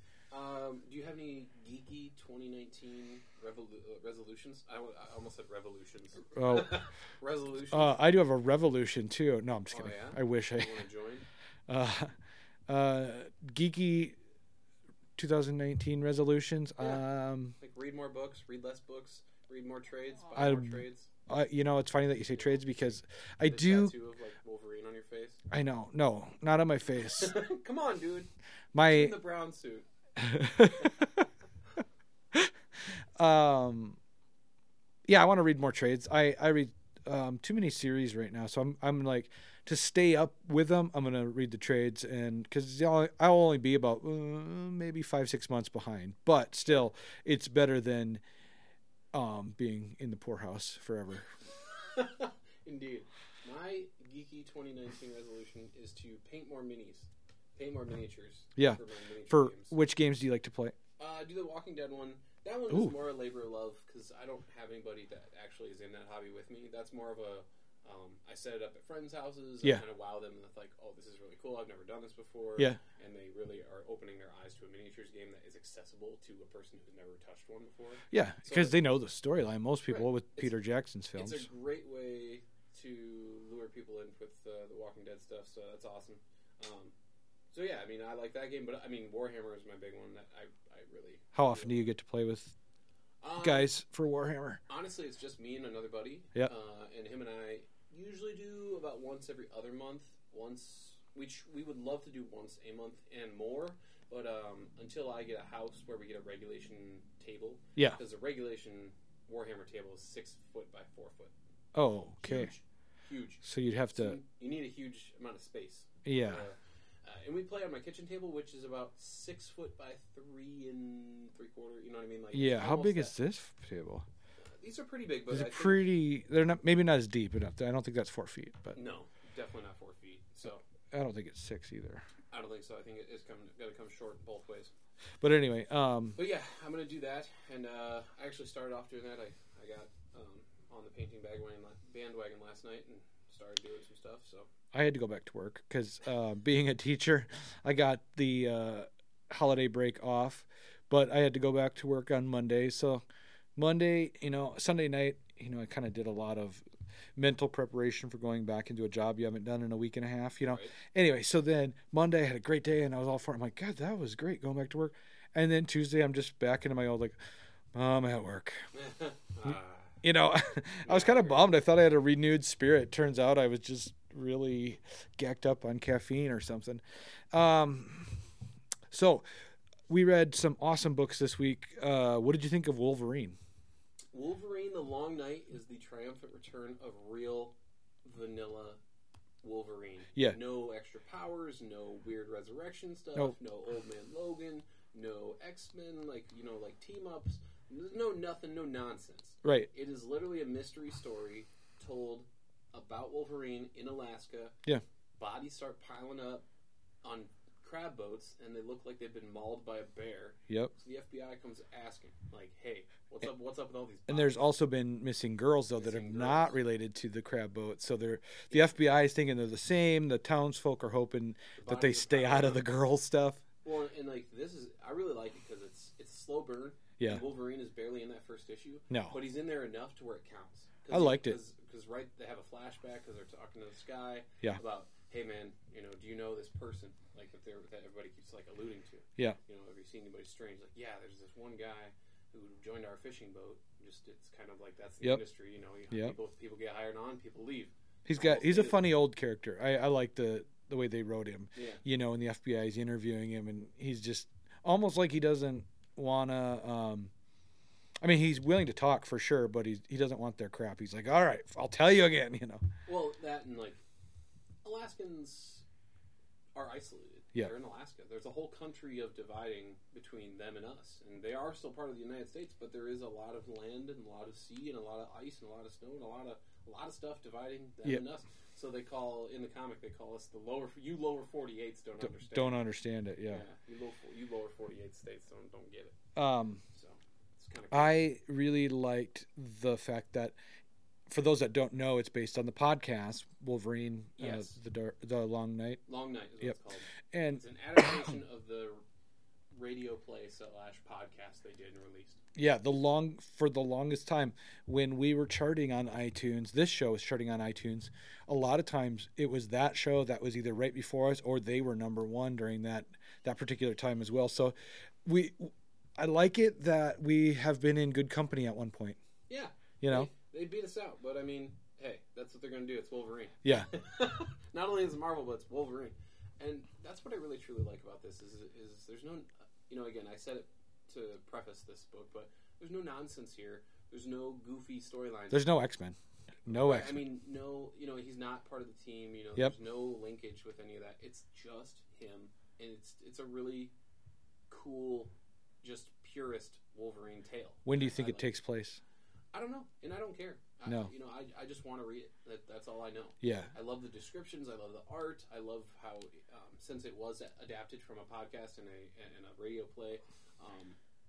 Um, do you have any geeky 2019 revolu- uh, resolutions? I, wa- I almost said revolutions. oh resolutions. uh, i do have a revolution too no i'm just Oh, kidding yeah? i wish i you want to join? uh, uh, geeky 2019 resolutions. Um, Like read more books, read less books, read more trades, buy I- more trades. I, Uh, you know, it's funny that you say trades because I The do. tattoo of like Wolverine on your face. I know, no, not on my face. Come on, dude. My In the brown suit. um, yeah, I want to read more trades. I I read um, too many series right now, so I'm I'm like to stay up with them. I'm gonna read the trades, and because I'll I'll only be about uh, maybe five six months behind, but still, it's better than um being in the poorhouse forever. Indeed. My geeky 2019 resolution is to paint more minis, paint more miniatures. Yeah. For my miniature For games. which games do you like to play? Uh, do the Walking Dead one. That one Ooh. is more a labor of love because I don't have anybody that actually is in that hobby with me. That's more of a um, I set it up at friends' houses. Yeah. I kind of wow them with like, oh, this is really cool. I've never done this before. Yeah. And they really are opening their eyes to a miniatures game that is accessible to a person who's never touched one before. Yeah, So- because they know the storyline. Most people Right. with It's- Peter Jackson's films. It's a great way to lure people in with uh, the Walking Dead stuff, so that's awesome. Um, so yeah, I mean, I like that game, but I mean, Warhammer is my big one that I, I really. How often do you get to play with Um, guys for Warhammer? Honestly, it's just me and another buddy. Yeah. Uh, and him and I usually do about once every other month. Once, which we would love to do once a month and more, but um, until I get a house where we get a regulation table, Yeah. because the regulation Warhammer table is six foot by four foot. Oh, okay. Huge. Huge. So you'd have So to, you- you need a huge amount of space. yeah. Uh, uh, and we play on my kitchen table, which is about six foot by three and three quarter. You know what I mean? Like Yeah, how almost big that- is this table. These are pretty big, but These I are think, pretty. They're not maybe not as deep enough. I don't think that's four feet, but no, definitely not four feet. So I don't think it's six either. I don't think so. I think it- it's come got to come short both ways. But anyway, um, But yeah, I'm gonna do that. And uh, I actually started off doing that. I I got um, on the painting bandwagon la- bandwagon last night and started doing some stuff. So I had to go back to work because uh, being a teacher, I got the uh, holiday break off, but I had to go back to work on Monday. So Monday, you know, Sunday night, you know, I kind of did a lot of mental preparation for going back into a job you haven't done in a week and a half. You know, Right. anyway. So then Monday, I had a great day and I was all for it. I'm like, God, that was great going back to work. And then Tuesday, I'm just back into my old like, Mom, I'm at work. Hmm. Ah. You know, I was kind of bummed. I thought I had a renewed spirit. Turns out I was just really gacked up on caffeine or something. Um, so we read some awesome books this week. Uh, what did you think of Wolverine? Wolverine: The Long Night is the triumphant return of real vanilla Wolverine. Yeah. No extra powers, no weird resurrection stuff, No. no old man Logan, no X Men like you know like team ups, no nothing, no nonsense. Right. It is literally a mystery story told about Wolverine in Alaska. Yeah. Bodies start piling up on crab boats, and they look like they've been mauled by a bear. Yep. So the FBI comes asking, like, "Hey, what's up? What's up with all these?" And bodies?" there's also been missing girls though that are Missing not girls. related to the crab boat. So they're the FBI is thinking they're the same. The townsfolk are hoping that they bodies are stay piled out of up. the girl stuff. Well, and like this is, I really like it because it's it's a slow burn. Yeah. And Wolverine is barely in that first issue. No. but he's in there enough to where it counts. I liked it. because right they have a flashback because they're talking to this guy. Yeah. About hey man, you know, do you know this person like that? They're, that everybody keeps like alluding to. Yeah. You know, have you seen anybody strange? Like yeah, there's this one guy who joined our fishing boat. Just it's kind of like that's the Yep. industry. You know, you, Yep. people people get hired on, people leave. He's got he's a Wolverine. funny old character. I, I like the the way they wrote him. Yeah. you know, and the FBI is interviewing him, and he's just almost like he doesn't wanna. Um, I mean, he's willing to talk for sure, but he he doesn't want their crap. He's like, "All right, I'll tell you again," you know. Well, that and like Alaskans are isolated. Yeah. They're in Alaska. There's a whole country of dividing between them and us. And they are still part of the United States, but there is a lot of land and a lot of sea and a lot of ice and a lot of snow and a lot of a lot of stuff dividing them Yeah. and us. So they call in the comic they call us the lower you lower 48s don't D- understand. don't understand it. yeah. Yeah. You lower you lower 48 states don't don't get it. Um, So it's kind of I really liked the fact that, for those that don't know, it's based on the podcast Wolverine, Yes. uh, the Dar- the Long Night, Long Night is what Yep. it's called. and It's an adaptation of the radio play slash podcast they did and released. Yeah, the long for the longest time when we were charting on iTunes, this show was charting on iTunes. A lot of times it was that show that was either right before us or they were number 1 during that that particular time as well. So we I like it that we have been in good company at one point, Yeah, you know. they, they beat us out, but I mean, hey, that's what they're gonna do. It's Wolverine. Yeah. Not only is it Marvel, but it's Wolverine, and that's what I really truly like about this is is there's no, you know, again, I said it to preface this book, but there's no nonsense here. There's no goofy storylines. There's no X-Men. No Right, I X-Men. mean, no, you know, he's not part of the team. You know, Yep. there's no linkage with any of that. It's just him, and it's it's a really cool, just purist Wolverine tale. When do you I- think I it like takes place? I don't know, and I don't care. I, No. you know, I, I just want to read it. That, that's all I know. Yeah. I love the descriptions. I love the art. I love how, um, since it was adapted from a podcast and a and a radio play, um,